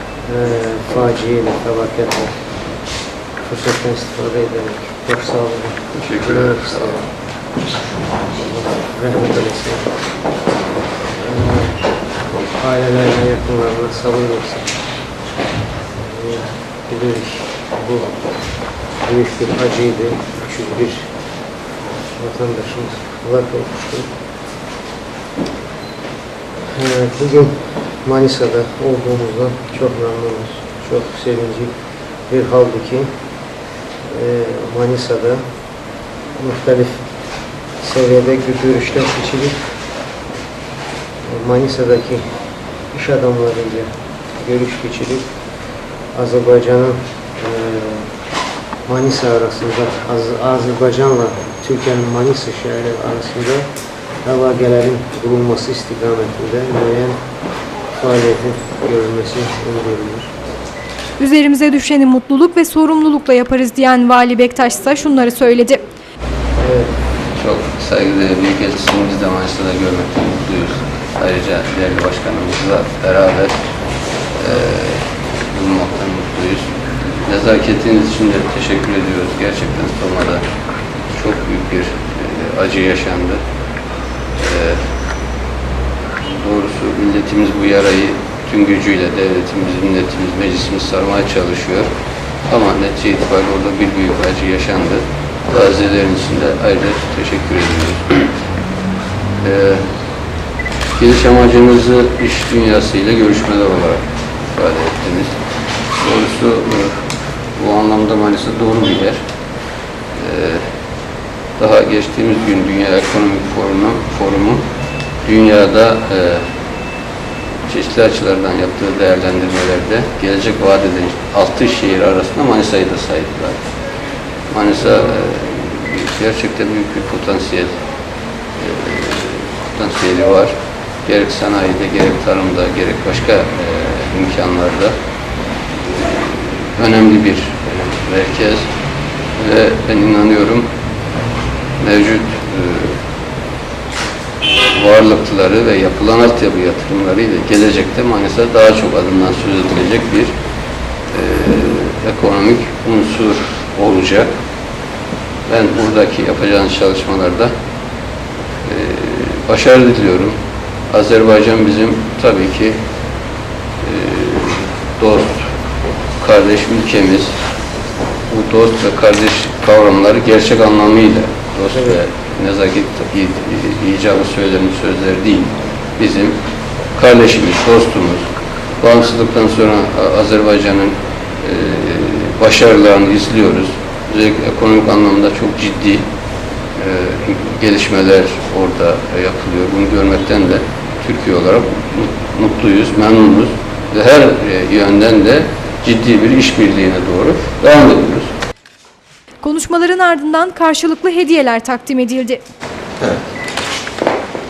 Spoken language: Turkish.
e, faciayla, felaketle fırsattan istifade ederek çok sağ olun. Teşekkür ederim. Sağ olun. Rahmet eylesin. E, ailelerine, yakınlarına sabır versin. E, bilirik bu büyük bir acıydı. Küçük bir vatandaşımız helak olmuştu. Ee, Bugün Manisa'da olduğumuzda çok memnunuz. Çok sevinci bir halbuki e, Manisa'da muhtelif seviyede görüşler geçirip e, Manisa'daki iş adamlarıyla görüş geçirip Azerbaycan'ın e, Manisa arasında Az- Azerbaycan'la Türkiye'nin Manisa şehri arasında havagelerin bulunması istikametinde müeyyen faaliyetin görülmesi öngörülür. Üzerimize düşeni mutluluk ve sorumlulukla yaparız diyen Vali Bektaş ise şunları söyledi. Çok saygıdeğer Büyükelçisini biz de Manisa'da görmekten mutluyuz. Ayrıca değerli başkanımızla beraber eee bulunmaktan mutluyuz. Nezaketiniz için de teşekkür ediyoruz. Gerçekten Soma'da çok büyük bir eee, acı yaşandı. Eee, doğrusu milletimiz bu yarayı tüm gücüyle devletimiz, milletimiz, meclisimiz sarmaya çalışıyor. Ama netice itibariyle orada bir büyük acı yaşandı. Gazelerin için de ayrıca teşekkür ediyoruz. Ee, geliş amacınızı iş dünyasıyla görüşmeler olarak ifade ettiniz. Doğrusu e, bu anlamda Manisa doğru bir yer. Ee, daha geçtiğimiz gün Dünya Ekonomik Forumu, forumu dünyada e, çeşitli açılardan yaptığı değerlendirmelerde gelecek vaat eden 6 şehir arasında Manisa'yı da saydılar. Manisa e, gerçekten büyük bir potansiyel e, potansiyeli var. Gerek sanayide, gerek tarımda, gerek başka e, imkanlarda önemli bir merkez ve ben inanıyorum mevcut varlıkları ve yapılan altyapı yatırımlarıyla gelecekte Manisa daha çok adından söz edilecek bir e, ekonomik unsur olacak. Ben buradaki yapacağınız çalışmalarda e, başarı diliyorum. Azerbaycan bizim tabii ki e, dost, kardeş ülkemiz. Bu dost ve kardeş kavramları gerçek anlamıyla dost ve nezaket icabı söylenen sözler değil. Bizim kardeşimiz, dostumuz. Bağımsızlıktan sonra Azerbaycan'ın e, başarılarını izliyoruz. Özellikle ekonomik anlamda çok ciddi e, gelişmeler orada yapılıyor. Bunu görmekten de Türkiye olarak mut- mutluyuz, memnunuz her e, yönden de ciddi bir işbirliğine doğru devam ediyoruz. Konuşmaların ardından karşılıklı hediyeler takdim edildi.